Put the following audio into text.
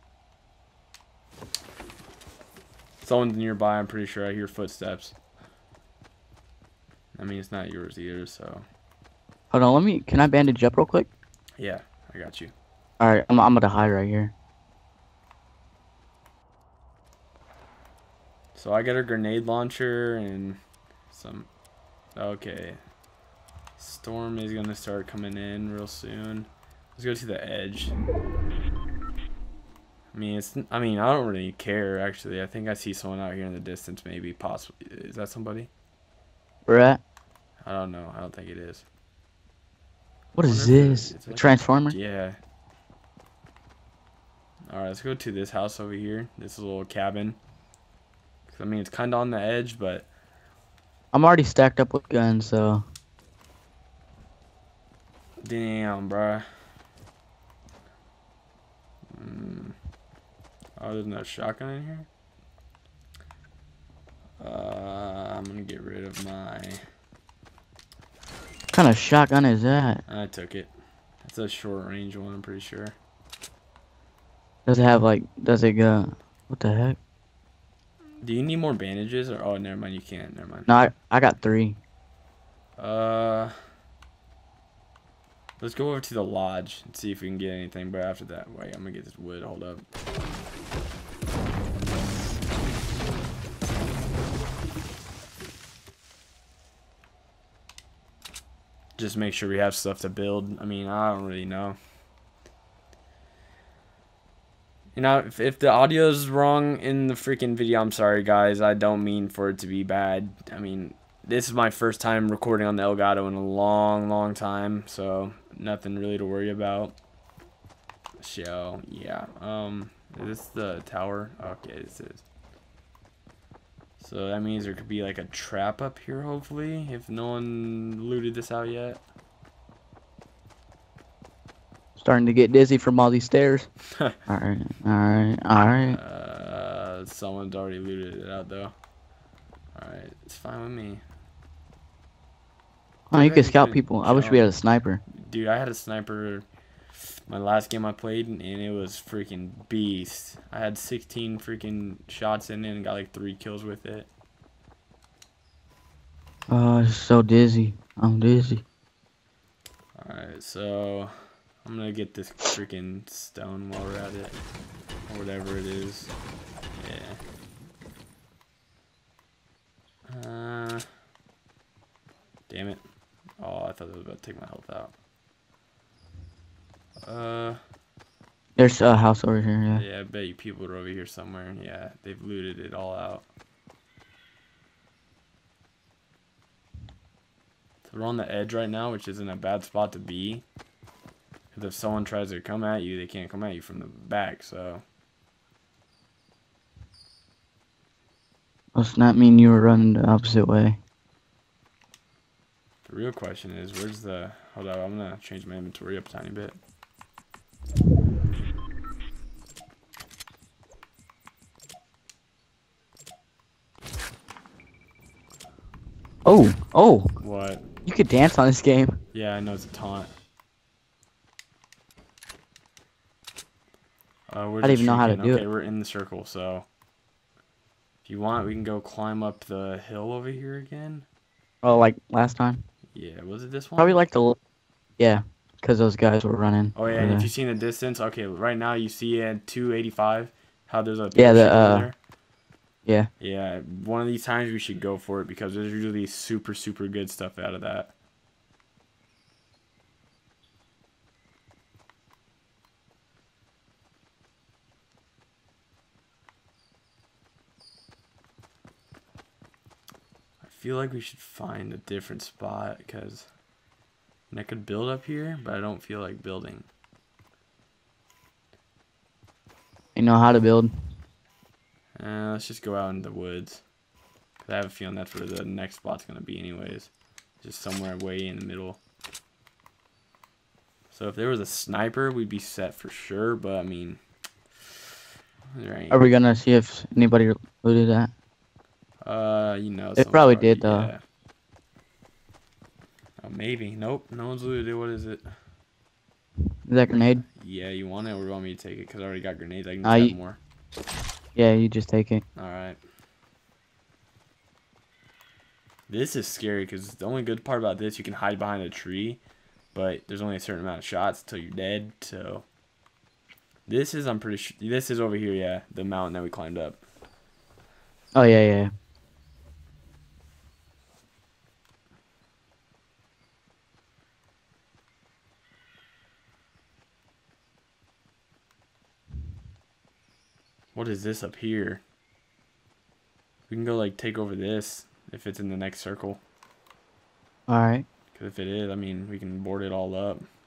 Someone's nearby. I'm pretty sure I hear footsteps. I mean, it's not yours either, so Hold on, let me. Can I bandage up real quick? yeah, I got you. All right, I'm, I'm gonna hide right here. So I got a grenade launcher and some. Okay. Storm is gonna start coming in real soon. Let's go to the edge. I mean, it's. I mean, I don't really care actually. I think I see someone out here in the distance. Maybe, possibly. Is that somebody? Where at? I don't know. I don't think it is. What is this? A like- transformer? Yeah. Alright, let's go to this house over here. This little cabin. I mean, it's kind of on the edge, but I'm already stacked up with guns, so damn, bruh. Mm. Oh, there's no shotgun in here? Uh, I'm gonna get rid of my. What kind of shotgun is that? I took it. It's a short range one, I'm pretty sure. Does it have like? Does it go? What the heck? Do you need more bandages? Or oh, never mind. You can't. Never mind. No, I, I got three. Uh, let's go over to the lodge and see if we can get anything. But after that, wait, I'm gonna get this wood. Hold up. Just make sure we have stuff to build. I mean, I don't really know. You know, if, if the audio is wrong in the freaking video, I'm sorry, guys. I don't mean for it to be bad. I mean, this is my first time recording on the Elgato in a long, long time, so nothing really to worry about. So, yeah. Um, is this the tower? Okay, this is. So that means there could be like a trap up here, hopefully, if no one looted this out yet. Starting to get dizzy from all these stairs. all right, all right, all right. Uh, someone's already looted it out though. Alright, it's fine with me. Oh, you can scout people. I wish we had a sniper. Dude, I had a sniper my last game I played, and it was freaking beast. I had 16 freaking shots in it and got like three kills with it. Oh, I'm so dizzy. I'm dizzy. Alright, so I'm gonna get this freaking stone while we're at it. Or whatever it is. Yeah. Uh, damn it. Oh, I thought that was about to take my health out. Uh, There's a house over here. Yeah. yeah, I bet you people are over here somewhere. Yeah, they've looted it all out. So we're on the edge right now, which isn't a bad spot to be. Because if someone tries to come at you, they can't come at you from the back, so. Must not mean you were running the opposite way. The real question is, where's the... Hold on, I'm gonna change my inventory up a tiny bit. Oh, oh, What? you could dance on this game. Yeah, I know it's a taunt. Uh, I don't even know how to shuriken? do okay, it. we're in the circle, so if you want, we can go climb up the hill over here again. Oh, like last time. Yeah, was it this one? Probably like the, yeah, because those guys were running. Oh yeah, and if you see in the distance, okay, right now you see at 285 how there's a Yeah, the, uh, there. Yeah. Yeah, one of these times we should go for it because there's usually super super good stuff out of that. I feel like we should find a different spot because I could build up here, but I don't feel like building. You know how to build. Uh, let's just go out in the woods. 'Cause I have a feeling that's where the next spot's gonna be anyways. Just somewhere way in the middle. So if there was a sniper, we'd be set for sure, but I mean... Are we gonna see if anybody looted that? Uh, you know. It probably did, though. yeah. Oh, maybe. Nope. No one's looted it. What is it? Is that grenade? Yeah, you want it or you want me to take it? Because I already got grenades. I can you- more. Yeah, you just take it. Alright. This is scary because the only good part about this, you can hide behind a tree, but there's only a certain amount of shots until you're dead, so... This is, I'm pretty sure, this is over here, yeah, the mountain that we climbed up. Oh yeah, yeah. What is this up here? We can go, like, take over this if it's in the next circle. All right. Because if it is, I mean, we can board it all up.